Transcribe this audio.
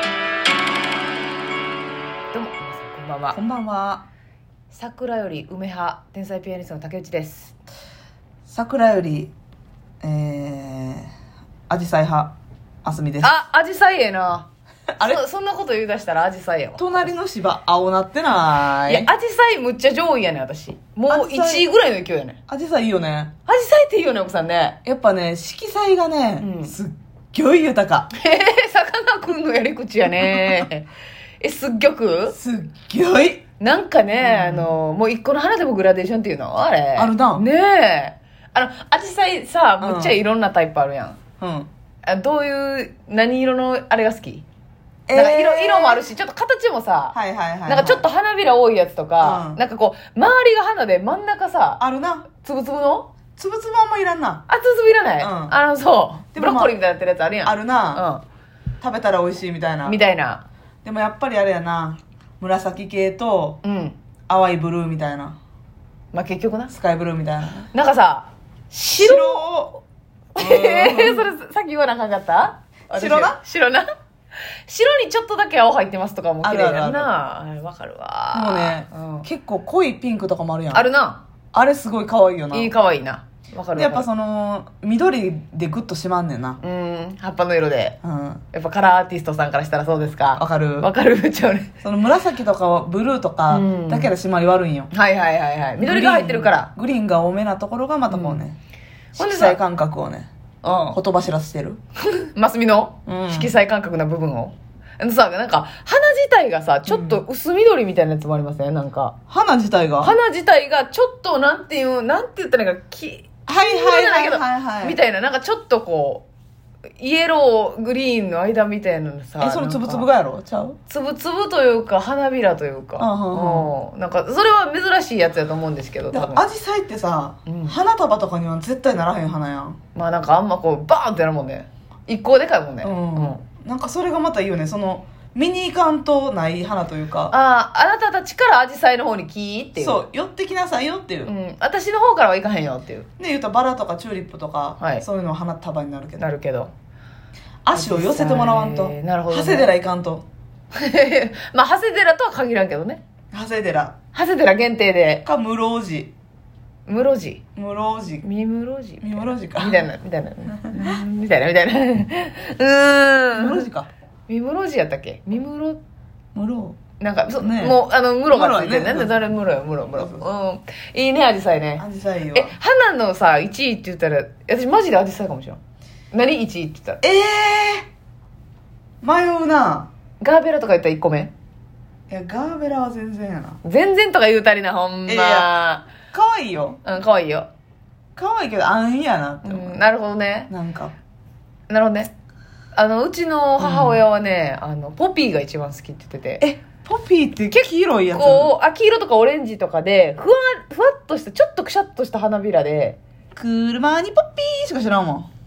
皆さんこんばんはこ。んばんは。桜より梅派、天才ピアニストの竹内です。桜より、えー、アジサイ派、あすみです。あ、アジサイええな。あれそそんなこと言い出したらアジサイやわ。隣の芝、青なってないや、い。アジサイむっちゃ上位やねん私。もうアジ1サイ位ぐらいの勢いやねん。アジサイいいよね。アジサイっていいよね、奥さんね。やっぱね、色彩がね、うんすっごい 豊か。へえ、さかなクンのやり口やね。え、すっぎょくすっごい。なんかね、あの、もう一個の花でもグラデーションっていうのあれ。あるなねえ。あの、アジサイさ、うんむっちゃいろんなタイプあるやん。うん。あどういう、何色のあれが好き、えなんか色、色もあるし。し、ちょっと形もさ、はいはいはいはい。なんかちょっと、花びら多いやつとか、うんなんかこう、周りが花で真ん中さ、あるな。つぶつぶのつぶつぶあんまいらんな。あ、つぶつぶいらない、うんあの、そう。でブもロまッあコリーみたいになってるやつあるやん。あるな、う食べたら美味しいみたいな。ん。みたいな。でもやっぱりあれやな。紫系とうん。淡いブルーみたいな。まあ結局な。スカイブルーみたいな。なんかさ、白白を、えー、それさっき言わなあかんかった私白な白な白にちょっとだけ青入ってますとかも綺麗やんなあるあれわかるわもうね、うん結構濃いピンクとかもあるやんあるなあれすごい可愛いよないいかわいいなわかるでやっぱのその緑でグッとしまんねんなうん葉っぱの色でうんわやっぱカラーアーティストさんからしたらそうですかかるわかるうちはねその紫とかブルーとかうんだけで締まり悪いんよはいはいはいはい緑が入ってるからグリーングリーンが多めなところがまたこうね、ほんで色さ彩感覚をねうほとばしらせてるんマスミのうん色彩感覚な部分をあのさなんか花自体がさちょっと薄緑みたいなやつもありませんなんか花自体が花自体がちょっとなんていうなんて言ったらいいかきはいはいはいはいはいみたいななんかちょっとこうイエローグリーンの間みたいなのさえそのつぶつぶががやろちゃうつぶつぶというか花びらというかあはうんなんかそれは珍しいやつやと思うんですけどだ多から分アジサイってさ、うん花束とかには絶対ならへん花やんまあなんかあんまこうバーンってなるもんね一個でかいもんね、うん、なんかそれがまたいいよねその見に行かんとない花というかあああなたたちからアジサイの方にキーっていうそう寄ってきなさいよっていう、うねん、私の方からはいかへんよっていう言うとバラとかチューリップとか、はいそういうのは花束になるけどなるけど 足を寄せてもらわんと、えーなるほどね長谷寺行かんとまあ長谷寺とは限らんけどね長谷寺長谷寺限定でか室生寺室寺室生寺三室寺三室寺かみたいな、みたいな。みたいな、みたいな。う室ー生ん。寺かミムロジやったっけミムロ、室生なんか、そねもう、あの、ムロがついてる。ムロなやねんで誰ムロや、ムロ、ムロ。そうそううん。いいね、アジサイね。アジサイはえ、花のさ、1位って言ったら、私マジでアジサイかもしれん。何1位って言ったら。えー、迷うなガーベラとか言ったら1個目。いやガーベラは全然やな全然とか言うたりな、ほんいまや。可愛いようん、可愛いよ。可愛いけど安易やなっうて思う、ん、なるほどね。なんかなるほどね。あの、うちの母親はね、あの、ポピーが一番好きって言ってて。えポピーって黄色いやつこう秋色とかオレンジとかでふわふわっとしたちょっとくしゃっとした花びらで車にポッピーしか知らんもん、